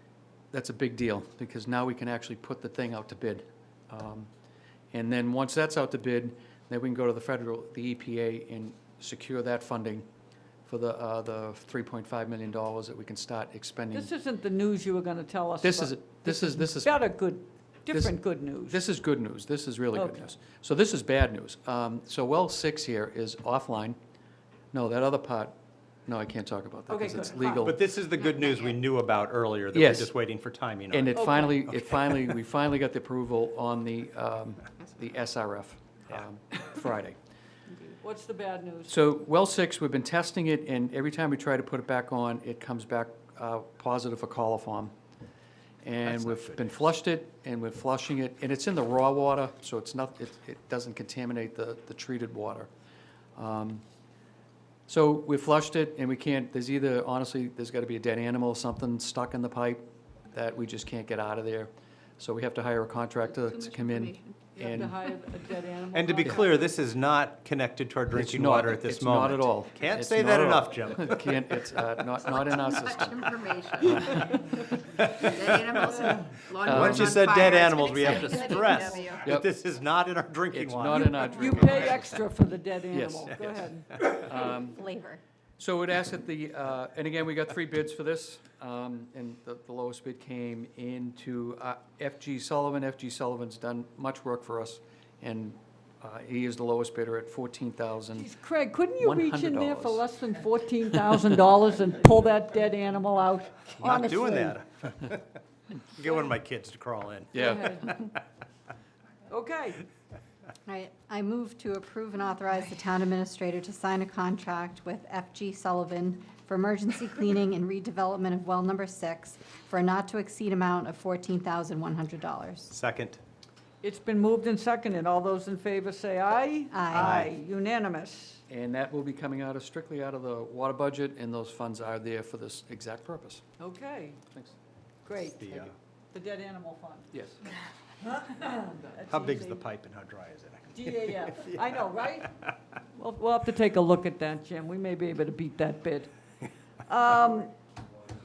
that's a big deal, because now we can actually put the thing out to bid. Um, And then, once that's out to bid, then we can go to the federal, the EPA, and secure that funding for the, uh, the $3.5 million that we can start expending. This isn't the news you were going to tell us This about. is, this is, this is Better good, This- different good news. This is good news. This is really good Okay. news. So this is bad news. Um, So well six here is offline. No, that other part, no, I can't talk about that Okay, because it's good. Fine. legal. But this is the good news we knew about earlier, that we're Yes. just waiting for timing on. And it Okay. finally, it finally, we finally got the approval on the, um, the SRF um, Friday. What's the bad news? So well six, we've been testing it and every time we try to put it back on, it comes back uh, positive for coliform. And That's not we've good been flushed it and we're flushing it, and it's in the raw water, so it's not, it, it doesn't contaminate the, the treated water. Um, So we flushed it and we can't, there's either, honestly, there's gotta be a dead animal, something stuck in the pipe that we just can't get out of there. So we have to hire a contractor to come in. You have and- to hire a dead animal. And to be doctor? clear, this is not connected to our drinking not- water at this it's not moment. at all. Can't It's say not at that all. enough, Jim. Can't, it's, uh, not, not in our system. Much information. Dead animals and lawn Um, Uh, Once you on said fire, dead it's been animals, we have to exciting. stress DPW. Yep. that this is not in our drinking It's not water. in our You drinking pay extra for the dead Yes. animal. Go ahead. Um, flavor. So it asked that the, uh, and again, we got three bids for this, um, and the the lowest bid came into uh, FG Sullivan. FG Sullivan's done much work for us, and uh, he is the lowest bidder at fourteen thousand. Geez, Craig, couldn't you reach in there for $100. less than $14,000 and pull that dead animal out? Not doing Honestly. that. Get one of my kids to crawl in. Go ahead. Okay, All right, I move to approve and authorize the town administrator to sign a contract with FG Sullivan for emergency cleaning and redevelopment of well number six for a not-to-exceed amount of $14,100. Second. it's been moved and seconded. All those in favor say aye. Aye. Aye, unanimous. And that will be coming out of, strictly out of the water budget, and those funds are there for this exact purpose. Okay, Thanks. great. The, uh, The dead animal fund. Yes. That's How big's the easy. pipe and how dry is it? DAF, I know, right? We'll, we'll have to take a look at that, Jim, we may be able to beat that bid. Um,